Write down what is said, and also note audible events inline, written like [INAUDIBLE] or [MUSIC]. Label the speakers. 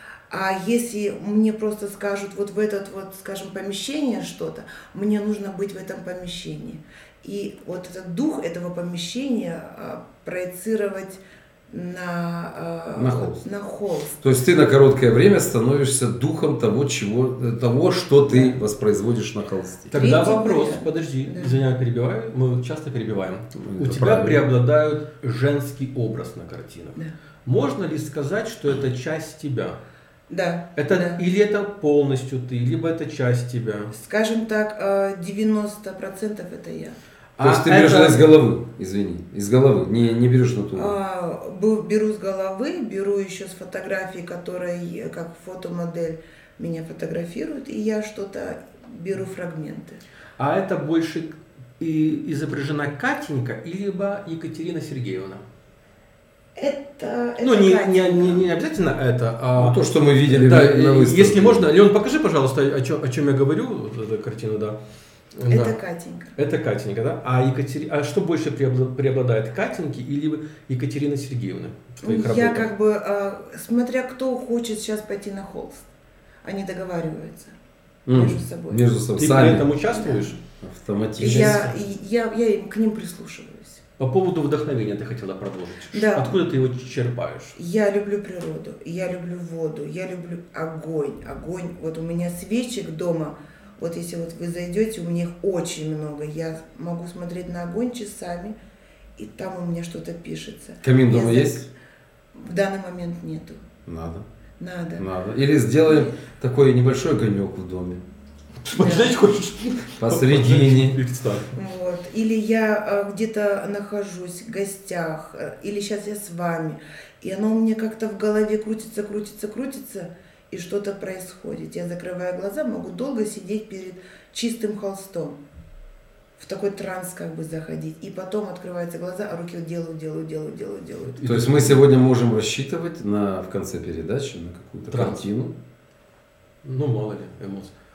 Speaker 1: А если мне просто скажут вот в этот вот, скажем, помещение что-то, мне нужно быть в этом помещении. И вот этот дух этого помещения а, проецировать на, а,
Speaker 2: На холст.
Speaker 1: на холст.
Speaker 2: То есть ты на короткое время становишься духом того, чего, того, что ты воспроизводишь на холсте.
Speaker 3: Тогда
Speaker 1: Третий
Speaker 3: вопрос,
Speaker 1: вариант.
Speaker 3: подожди,
Speaker 1: Да.
Speaker 3: извиняюсь, перебиваю, мы часто перебиваем. У
Speaker 2: Это
Speaker 3: тебя
Speaker 2: правильно.
Speaker 3: преобладают женский образ на картинах.
Speaker 1: Да.
Speaker 3: Можно ли сказать, что это часть тебя?
Speaker 1: Да.
Speaker 3: Это
Speaker 1: да.
Speaker 3: или это полностью ты, либо это часть тебя.
Speaker 1: Скажем так, э, 90% это я.
Speaker 3: А
Speaker 2: То есть ты берешь это из головы, извини, из головы, не, не берешь натуру.
Speaker 1: А, бу- беру с головы, беру еще с фотографии, которые е- как фотомодель меня фотографируют, и я что-то беру фрагменты.
Speaker 3: А это больше и изображена Катенька, и либо Екатерина Сергеевна.
Speaker 1: Это,
Speaker 3: ну,
Speaker 1: это
Speaker 3: не,
Speaker 1: Катя.
Speaker 3: не- не- не обязательно это, а
Speaker 2: Ну, то, что мы видели
Speaker 3: Да,
Speaker 2: на- на
Speaker 3: и-
Speaker 2: выставке.
Speaker 3: если можно, Леон, покажи, пожалуйста, о чем, о чем я говорю, вот эту картину, да. Да.
Speaker 1: Это Катенька.
Speaker 3: Это Катенька, да? А, Екатери... а что больше преобла- преобладает, Катеньки или Екатерина Сергеевна в твоих
Speaker 1: Я
Speaker 3: работах?
Speaker 1: как бы, э, смотря кто хочет сейчас пойти на холст, они договариваются
Speaker 2: М,
Speaker 1: между собой.
Speaker 2: Между собой.
Speaker 3: Ты
Speaker 2: Сами.
Speaker 3: при этом участвуешь?
Speaker 1: И
Speaker 2: Автоматически.
Speaker 1: Я, и я, я им к ним прислушиваюсь.
Speaker 3: По поводу вдохновения ты хотела продолжить. Ш-
Speaker 1: Да.
Speaker 3: Откуда ты его
Speaker 2: [LAUGHS]
Speaker 3: черпаешь?
Speaker 1: Я люблю природу, я люблю воду, я люблю огонь, огонь. Вот у меня свечек дома, вот если вот вы зайдете, у меня их очень много. Я могу смотреть на огонь часами, и там у меня что-то пишется.
Speaker 2: Камин
Speaker 1: Я
Speaker 2: дома
Speaker 1: зак-
Speaker 2: есть?
Speaker 1: В данный момент нету.
Speaker 2: Надо.
Speaker 1: Надо.
Speaker 2: Надо. Или сделаем такой небольшой огонек в доме.
Speaker 3: Поджечь хочешь?
Speaker 2: Посредине.
Speaker 3: Представь.
Speaker 1: Вот. Или я э, где-то нахожусь в гостях, э, или сейчас я с вами, и оно у меня как-то в голове крутится, крутится, крутится, и что-то происходит. Я закрываю глаза, могу долго сидеть перед чистым холстом, в такой транс как бы заходить, и потом открываются глаза, а руки делают, делают, делают, делают, делают.
Speaker 2: То есть мы сегодня можем рассчитывать на, в конце передачи на какую-то
Speaker 3: Транс.
Speaker 2: картину.
Speaker 3: Ну, мало ли, эмоций.